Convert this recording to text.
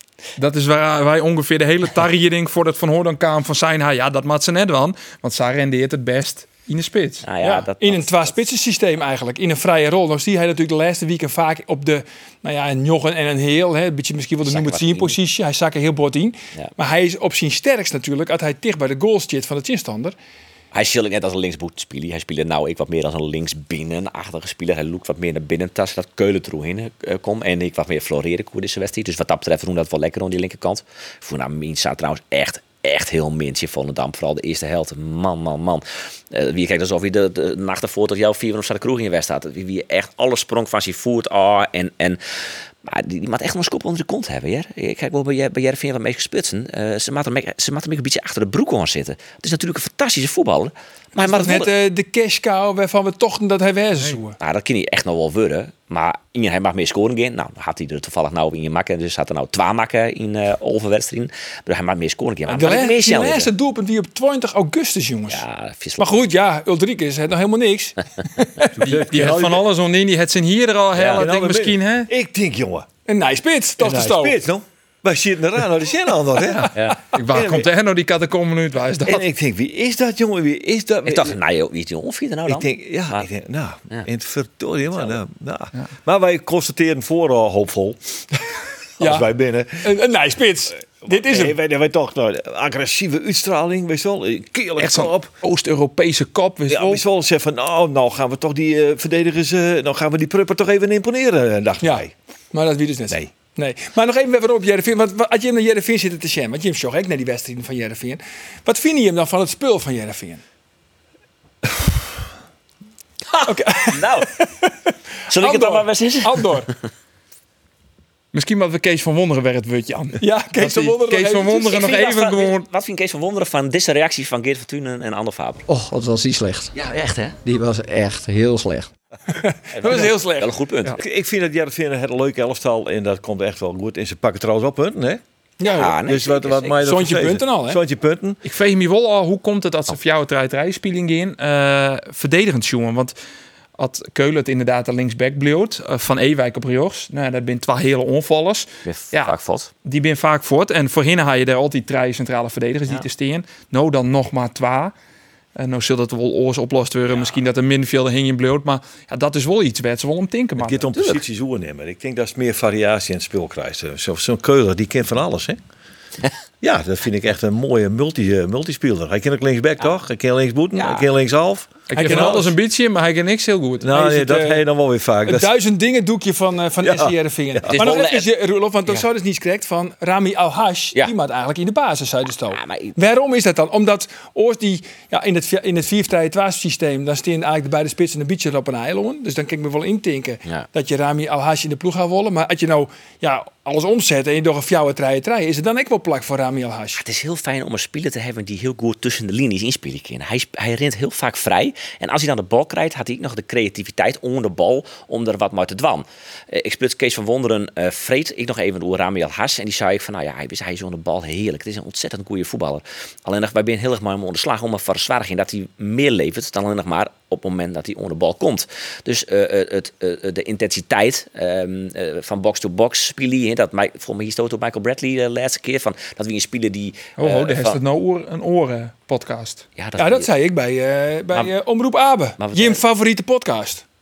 Dat is waar wij ongeveer de hele tarriering voor dat Van Hoorn kwam van zijn. haar. Ja, dat maakt ze net wel. Want Saar rendeert het best in de spits. Nou Ja, ja, dat, in dat- een twee-spitsen systeem eigenlijk, in een vrije rol. Dan zie je natuurlijk de laatste weken vaak op de, nou ja, een Jochen en een Heel, hè, een beetje misschien wel de Zakken nummer wat 10 in. positie. Hij zakken heel bord in. Ja. Maar hij is op zijn sterkst natuurlijk, als hij dicht bij de goal zit van de tegenstander. Hij speelt net als een linksboet spelen. Hij speelde nou ik wat meer als een linksbinnenachtige speler. Hij loopt wat meer naar binnen tas dat Keulen er in komt. En ik wat meer floreren koer deze wedstrijd. Dus wat dat betreft doen dat wel lekker aan die linkerkant. Voor nou Minsa trouwens echt, echt heel minstje Volendam. Vooral de eerste helft. Man, man, man. Eh, wie kijkt alsof hij de, de nacht ervoor tot jou vier op zijn kroeg in je wedst had. Wie, wie echt alles sprong van zijn voet. Ah, en, en maar die, die moet echt wel een schop onder de kont hebben. Jer. Ik kijk wel bij, Jer- bij Jervin wat mee spitsen. Eh, ze maakt hem ook- ze maakt hem ook een beetje achter de broek aan zitten. Het is natuurlijk een fantastische voetballer. Maar, maar Dat net eh, de cash cow waarvan we tochten dat hij wezen zoeken. nou, dat kan hij echt nog wel worden. Maar Ian, hij mag meer scoren gaan. Nou, dan had hij er toevallig nou in je makken. Dus had er nou twee makken in eh Olverwedstrijden. Maar hij mag meer scoren gaan. Maar De hij mag la- ook meer die snel laatste liggen. doelpunt die op 20 augustus, jongens. Ja, vis- Maar goed, ja, Ulrike is het nog helemaal niks. Die, die had van alles om in. Die had zijn hier er al heel. goed. ik denk misschien, hè? Ik denk jongen. Een nice spits, toch de Nou, stoot. spits, nou. Wij zitten eraan, nou, die zijn al nog, hè? Ik, waar komt er nou die katakombe nu? Waar is dat? En ik denk, wie is dat, jongen? Wie is dat? Ik dacht, nou joh, wie is die ongeveer nou Ik dan? denk, ja, Maar- ik denk, nou, Ja. in het verdorie, man. Nou, nou. Maar wij constateren vooral hoopvol, als Ja. wij binnen. Eh, Een, een nice spits. Dit is Nee, hem. wij, wij toch, nou, agressieve uitstraling, weet je wel. Keerlijk Echt zo'n kop. Oost-Europese kop. wist Ja, wel. weet je wel, zeggen van, nou, nou gaan we toch die eh, verdedigers, eh, nou gaan we die prupper toch even imponeren, eh, dacht Ja, wij. maar dat wie dus net. Nee. Nee. Maar nog even weer op Jereveen. Want wat- als je naar Jereveen zit te sham, want je hebt ook naar die wedstrijden van Jereveen. Wat vind je hem dan van het spul van Jereveen? Nou, zal ik het dan maar weer zeggen? Andor. Misschien wat we Kees van Wonderen werd, het woordje aan. Ja, Kees van die- Wonderen. Kees nog van eventjes. Wonderen. nog Ik vind even dat- gewoon- Wat vind Kees van Wonderen van deze reactie van Geert Fortunen en Ander Faber? Och, wat Oh, was die slecht. Ja, echt hè? Die was echt heel slecht. Dat is heel slecht. Wel een goed punt. Ja, Ik, ik vind dat Jarrett het een leuk elftal en dat komt echt wel goed. En ze pakken trouwens wel punten, hè? Ja, hoor. Ah, nee, dus wat, zeker, wat zeker. mij dat Zoontje vergeven. punten al, hè? Zoontje punten. Ik veeg me wel al, hoe komt het dat ze voor jou het rijderijspeling in? eh verdedigend, jongen. Want had Keulen het inderdaad de linksback bleeuwt. eh, van Ewijk op Rios. Nou, dat zijn twee hele onvallers. Ja. Vaak valt. Die ben vaak voort. En voorheen had je daar altijd drie centrale verdedigers die te steen. Nou, dan nog maar twee. En nou zal dat wel oors oplost worden. Misschien dat er middenvelder hing in bleeuwt. Maar ja, dat is wel iets werd ze wel om tinken. Ah, Maar Dit om posities oernemen. Ik denk dat ze meer variatie in het spel krijgt. Eh, zo- Zo'n Keuler, die kent van alles, hè? ja, dat vind ik echt een mooie multi, eh, multispeler. Hij kent ook linksback, toch? Hij kent linksboeten, hij kent linkshalf. hij kan kan van alles alles. een beetje, maar hij kan niks heel goed. Nou, is nee, het, dat eh, heb je dan wel weer vaak. Het Dat is- duizend dingen doekje van, eh, van Ja. SC Heerenveen. Maar nog wel even, Roelof, want dat zou dus niet correct van Rami Alhash. Ja. Die maakt eigenlijk in de basis, zei de Sto. Ah, maar- Waarom is dat dan? Omdat oors die ja, in het, vi- in het 4 systeem, dan staan eigenlijk de beide spitsen een beetje op een eiland. Dus dan kan ik me wel intinken Ja. dat je Rami Alhash in de ploeg gaat wollen. Maar als je nou ja, alles omzet en je door een fjouwe treien treien, is het dan ook wel plak voor Rami Damiel Hash. Ah, Het is heel fijn om een speler te hebben die heel goed tussen de linies inspelen kan. Hij, sp- hij rent heel vaak vrij. En als hij dan de bal krijgt, had hij ook nog de creativiteit onder de bal om er wat mee te dwan. Eh, ik split Kees van Wonderen eh vreet ik nog even door Ramiel Has. En die zei ik van, nou ja, hij is hij is aan de bal heerlijk. Het is een ontzettend goede voetballer. Alleen nog, wij zijn heel erg mooi onder de slag om een verzwaring dat hij meer levert dan alleen nog maar op het moment dat hij onder de bal komt. Dus eh, eh, het, eh, de intensiteit ehm, eh, van box to box spelen, hè, dat mij, volgens mij hier stoot ook Michael Bradley eh, de laatste keer van dat we een speler die Oh, eh, oh daar heeft van- het nou oor- een oren-podcast. ja, dat, Ja, dat zei ik bij, eh, bij Maar- eh, Omroep Abe. Maar wat- Jim favoriete podcast.